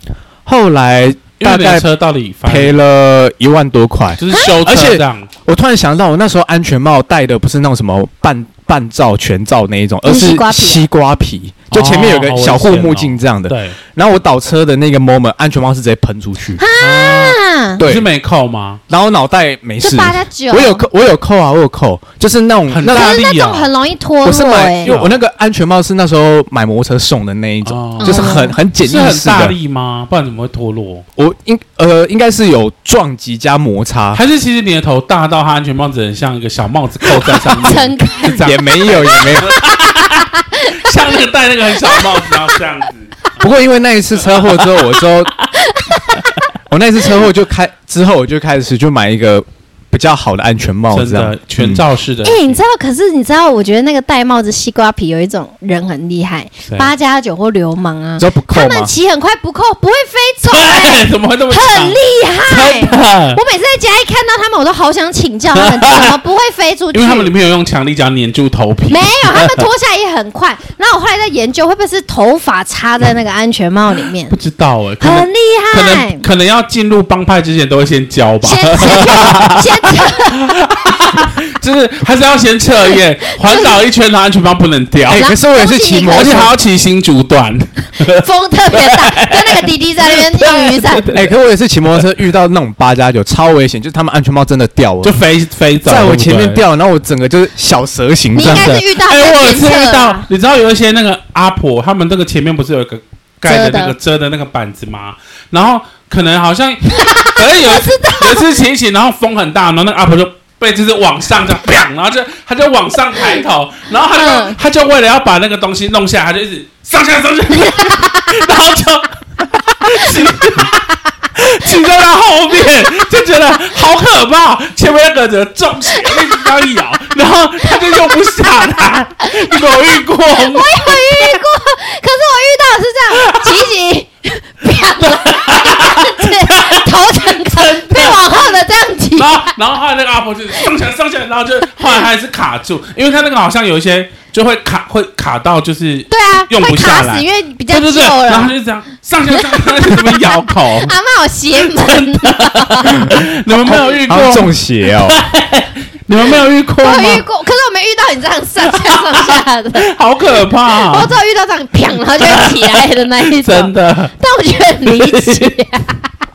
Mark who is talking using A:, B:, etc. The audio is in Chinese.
A: 后来
B: 因为
A: 大
B: 你的
A: 概
B: 车到底翻
A: 赔了一万多块。
B: 就是修车
A: 而且
B: 这样，
A: 我突然想到，我那时候安全帽戴的不是那种什么半半罩、全罩那一种，而
C: 就是
A: 是
C: 西瓜皮啊
A: 西瓜皮，就前哦面有个小护目镜这样的。
B: 对，
A: 然后我倒车的那个 moment，安全帽是直接喷出 去。
C: 啊，
B: 你
A: 对
B: 是，没扣吗？
A: 然后脑袋没
C: 就
A: 事。
C: 八加九，
A: 我有扣，我有扣啊，我有扣，就是那种
B: 很
A: 那
B: 大
C: 可是
B: 力
C: 那种
B: 哦
C: 很容易脱
A: 我是
C: 落
A: 买，
C: 欸，
A: 因为我那个安全帽是那时候买摩托车送的那一种，
B: 哦
A: 就是很很简
B: 是
A: 易
B: 很
A: 式
B: 大
A: 的。
B: 力吗？不然怎么会脱落？
A: 我应呃应该是有撞击加摩擦，
B: 还是其实你的头大到他安全帽只能像一个小帽子扣在上
C: 撑
B: 面，
C: 开，
B: 是这
A: 也
B: 样，
A: 没有也 没有。
B: 像那个戴那个很小的帽子，然后这样子。
A: 不过因为那一次车祸之后，我之后 我那一次车祸就开之后，我就开始就买一个比较好的安全帽，
B: 真
A: 这样
B: 的全。
A: 嗯
B: 罩式的。
C: 哎、你知道？可是你知道？我觉得那个戴帽子西瓜皮有一种人很厉害，
B: 谁
C: 八加九或流氓啊
A: 之，后不扣
C: 他们
A: 吗？
C: 骑很快，不扣，不会飞 走、
B: 对，哎怎么会那么
C: 很厉害。
B: 害？
C: 我每次在家一看到他们，我都好想请教他们怎么不会飞出去。
B: 因为他们里面有用强力胶粘住头皮
C: 没，有，他们脱下来也很快。然后我后来在研究，会不会是头发插在那个安全帽里面
B: 不？知道 哎，可能
C: 很厉
B: 可
C: 害
B: 能。可能要进入帮派之前都会先教吧
C: 先，先先
B: 就是还是要先测 验，环岛一圈，然后安全帽不能掉，
A: 哎、
C: 然后
A: 可是我也是骑摩
B: 而
A: 托
B: 且
A: 车
B: 还。要骑新竹段，
C: 风特别大，跟那个滴滴在那 边用雨伞，
A: 哎、可我也是骑摩托车遇到那种八加九超危险，就是他们安全帽真的掉了，
B: 就飞飞走，
A: 在我
B: 对
A: 前
B: 不
A: 面
B: 对
A: 掉，然后我整个就是小蛇形
C: 你
A: 这
C: 应
A: 样
C: 该
A: 子。
C: 是遇到
B: 哎、我有一
C: 很
B: 次
C: 偏
B: 遇
C: 侧
B: 到
C: 啊，
B: 你知道有一些那个阿婆，他们那个前面不是有一个盖的那个遮的那个板子吗？然后可能好 像，可能有一次有一次骑一骑，然后风很大，然后那个阿婆就。被就是往上这样，砰然后就他就往上抬头，然后他就、
C: 嗯
B: 他就为了要把那个东西弄下来，他就一直上下 上下，然后就骑 骑在他后面，就觉得好可怕。前面那个人重起来，一直这样摇，然后他就用不下来。你没有遇过
C: 我有
B: 吗？
C: 遇过，可是我遇到的是这样，挤一挤，啪了，头整个被往后的这 样挤，
B: 然后，然后后来那个阿婆就上起来上起来，然后就后来还是卡住，因为他那个好像有一些就会卡，会卡到就是
C: 对啊，
B: 用
C: 会
B: 不下
C: 卡
B: 来
C: 死，因为比较
B: 对对
C: 旧
B: 对，然后
C: 了。
B: 就这样上下上下就这么咬 口，
C: 阿妈有邪门啊，
B: 你们没有遇过
A: 好 像？中邪哦，
B: 你们没有遇过
C: 我有遇
B: 吗？
C: 过，可是我没遇到你这样上下上 下的，
B: 好可怕、
C: 我只有遇到这样啪，然后就会起来的那一种。
B: 啊 真的。
C: 但我觉得很离奇、啊。